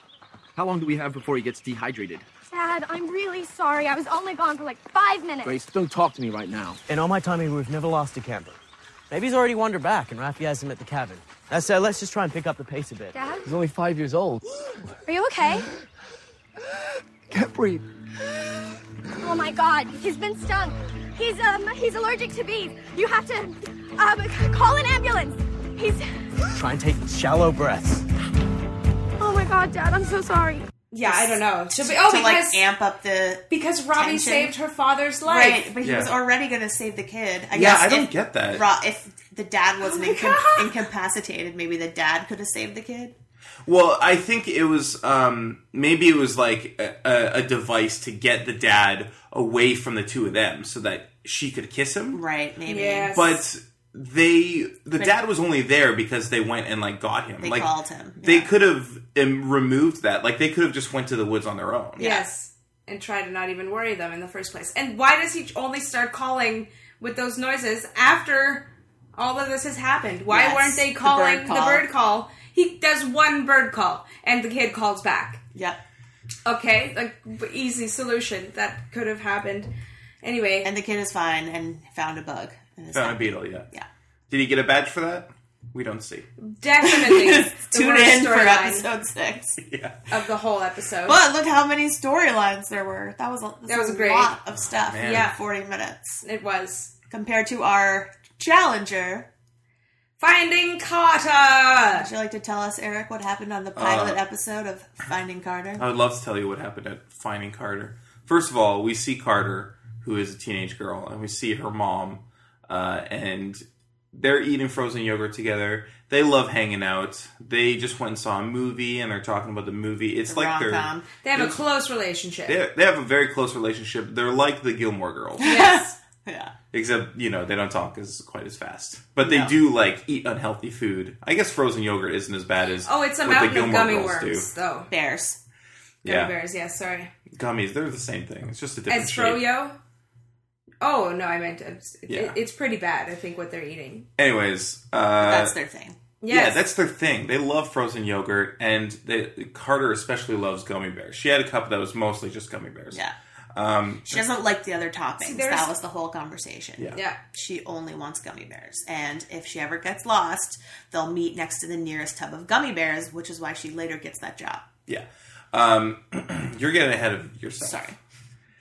How long do we have before he gets dehydrated? Dad, I'm really sorry. I was only gone for like five minutes. Grace, don't talk to me right now. In all my time here, we've never lost a camper. Maybe he's already wandered back and Rafi has him at the cabin. That said, let's just try and pick up the pace a bit. Dad, He's only five years old. are you okay? Can't breathe. Oh my God, he's been stung. He's um, he's allergic to bees. You have to um, call an ambulance. He's. Try and take shallow breaths. Oh my God, Dad, I'm so sorry. Yeah, I don't know. To be, oh, to because like amp up the because Robbie tension. saved her father's life. Right, but he Yeah. was already going to save the kid. I Yeah, guess I don't if get that. Ra- if the dad wasn't Oh my incap- God. incapacitated, maybe the dad could have saved the kid. Well, I think it was um, maybe it was like a, a, a device to get the dad away from the two of them so that she could kiss him. Right, maybe. Yes. But they, the dad was only there because they went and like got him. They like, called him, They yeah. could have um, removed that. Like they could have just went to the woods on their own. yes, and try to not even worry them in the first place. And why does he only start calling with those noises after all of this has happened? Why Yes, weren't they the bird calling call. the bird call? He does one bird call, and the kid calls back. Yep. Okay, like b- easy solution that could have happened. Anyway, and the kid is fine and found a bug. And is Found a happy. beetle, yeah. Yeah. Did he get a badge for that? We don't see. Definitely the Tune worst in for storyline episode six. Yeah. of the whole episode. But look how many storylines there were. That was a, That was a great. lot of stuff. Man. yeah, forty minutes it was compared to our challenger. Finding Carter. Would you like to tell us, Eric, what happened on the Uh, pilot episode of Finding Carter? I would love to tell you what happened at finding Carter. First of all, we see Carter, who is a teenage girl, and we see her mom, uh, and they're eating frozen yogurt together. They love hanging out. They just went and saw a movie, and they're talking about the movie. It's like they're Rom-com. They have a close relationship. they they have a very close relationship. They're like the Gilmore Girls, Yes. Yeah. except you know they don't talk as quite as fast, but they No. do like eat unhealthy food. I guess frozen yogurt isn't as bad as Oh, it's a what mountain the of Gilmore gummy Girls worms, do. though. Bears. Gummy Yeah, bears. Yeah, sorry. gummies. They're the same thing. It's just a different As shape. froyo. Oh no, I meant it's, it- Yeah. it's pretty bad. I think what they're eating. Anyways, uh, That's their thing. yeah, Yes. that's their thing. They love frozen yogurt, and they, Carter especially loves gummy bears. She had a cup that was mostly just gummy bears. Yeah. Um, She doesn't like the other toppings. there's- that was the whole conversation. Yeah. yeah. She only wants gummy bears. And if she ever gets lost, they'll meet next to the nearest tub of gummy bears, which is why she later gets that job. yeah. Um, you're getting ahead of yourself. Sorry.